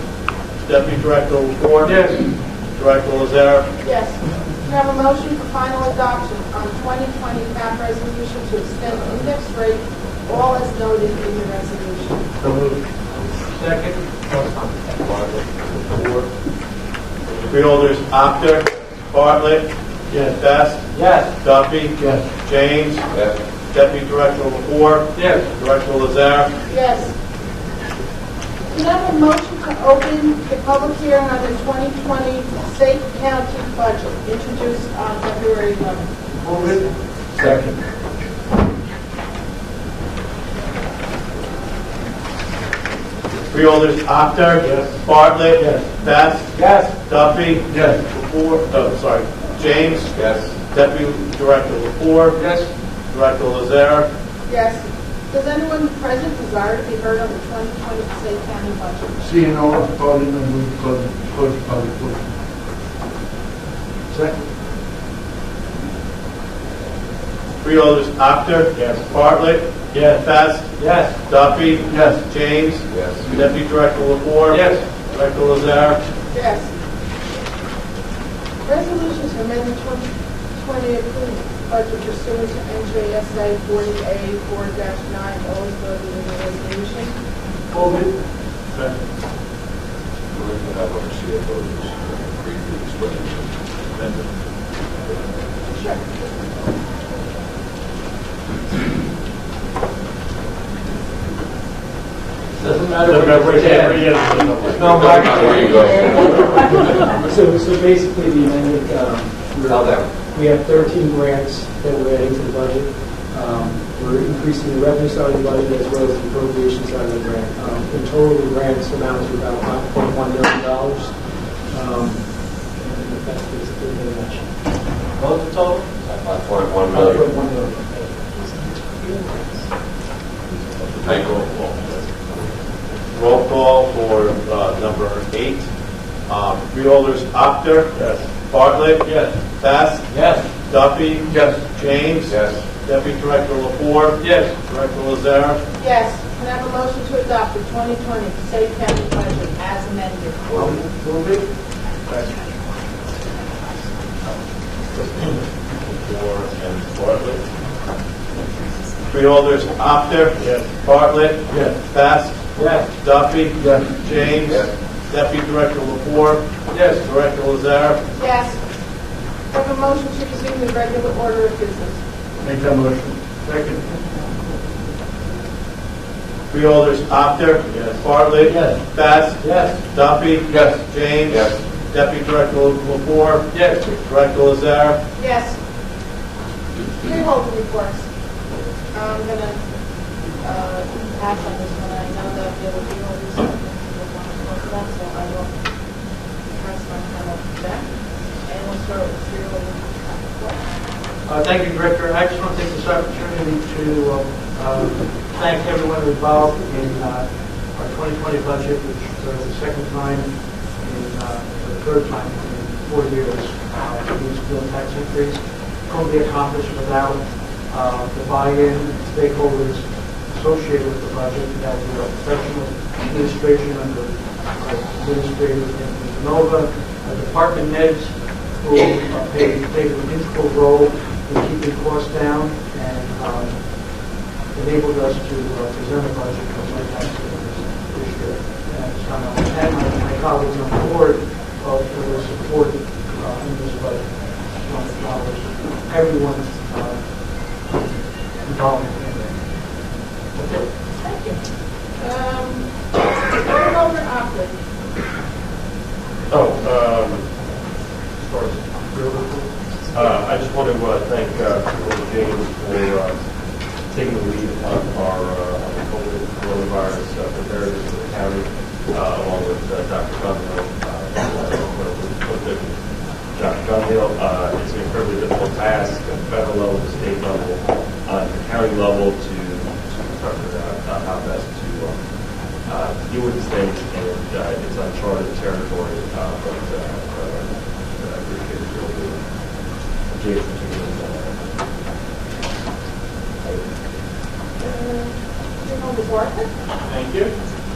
Deputy Director Lapore. Yes. Director Lazar. Yes. We have a motion for final adoption on 2020 cap resolution to extend the index rate, all as noted in the resolution. So moved. Second. Freeholders, Apter, Bartlett. Yes. Best. Yes. Duffy. Yes. James. Deputy Director Lapore. Yes. Director Lazar. Yes. Can I have a motion to open the public hearing on the 2020 state county budget introduced on February 11th? Move it. Second. Freeholders, Apter. Yes. Bartlett. Yes. Best. Yes. Duffy. Yes. Lapore, oh, sorry, James. Yes. Deputy Director Lapore. Yes. Director Lazare. Yes. Does anyone present desire to be heard on the 2020 state county budget? Seeing all of calling and move close, close public portion. Second. Freeholders, Apter. Yes. Bartlett. Yes. Best. Yes. Duffy. Yes. James. Yes. Deputy Director Lapore. Yes. Director Lazare. Yes. Resolutions to amend the 2020 approved budget pursuant to NJSA 40A 4-9, all is noted in the resolution. Move it. We're going to have our CFO just briefly explain the amendment. Doesn't matter where you There's no Doesn't matter where you go. So, so basically, the amended, um, Spell that. we have 13 grants that we're adding to the budget. Um, We're increasing the revenue side of the budget as well as the appropriation side of the grant. Um, In total, the grants amount to about $5.1 million. Um, And that's basically the amount. What's the total? Five point one million. $5.1 million. Thank you. Roll call for uh, number eight. Um, Freeholders, Apter. Yes. Bartlett. Yes. Best. Yes. Duffy. Yes. James. Yes. Deputy Director Lapore. Yes. Director Lazare. Yes. Can I have a motion to adopt the 2020 state county budget as amended? Move it. Moore and Bartlett. Freeholders, Apter. Yes. Bartlett. Yes. Best. Yes. Duffy. Yes. James. Yes. Deputy Director Lapore. Yes. Director Lazar. Yes. Can I have a motion to resume the regular order of business? Make that motion. Second. Freeholders, Apter. Yes. Bartlett. Yes. Best. Yes. Duffy. Yes. James. Yes. Deputy Director Lapore. Yes. Director Lazar. Yes. Freeholder reports. I'm going to pass on this one. I know that there will be holders that will want to talk about, so I will pass my time off to them. And we'll start with freeholder. Uh, Thank you, Director. I just want to take this opportunity to uh, thank everyone involved in uh, our 2020 budget, which uh, is the second time, in uh, the third time in four years, uh, the municipal tax increase. Couldn't be accomplished without uh, the buy-in stakeholders associated with the budget, that were professional administration under uh, Administrator Nova, uh, department heads, who uh, play, play an integral role in keeping costs down and um, enabled us to uh, present a budget for my tax service this year. And so I want to thank my- my colleagues on the board uh, for their support uh, in this budget. I just want to acknowledge everyone's uh, involvement in it. Okay. Thank you. Um, Freeholder Optic. Oh, um, as far as career goes, uh, I just want to uh, thank uh, Colonel James for uh, taking the lead on our uh, on the COVID coronavirus uh, preparedness for the county, uh, along with uh, Dr. Dunhill. uh, with the- Dr. Dunhill, Uh, it's an incredibly difficult task at the federal level, the state level, uh, the county level to to figure out how best to uh, uh, deal with things, and uh, it's uncharted territory, uh, but uh, uh, I appreciate your doing Jason, to Freeholder Bartlett. Thank you.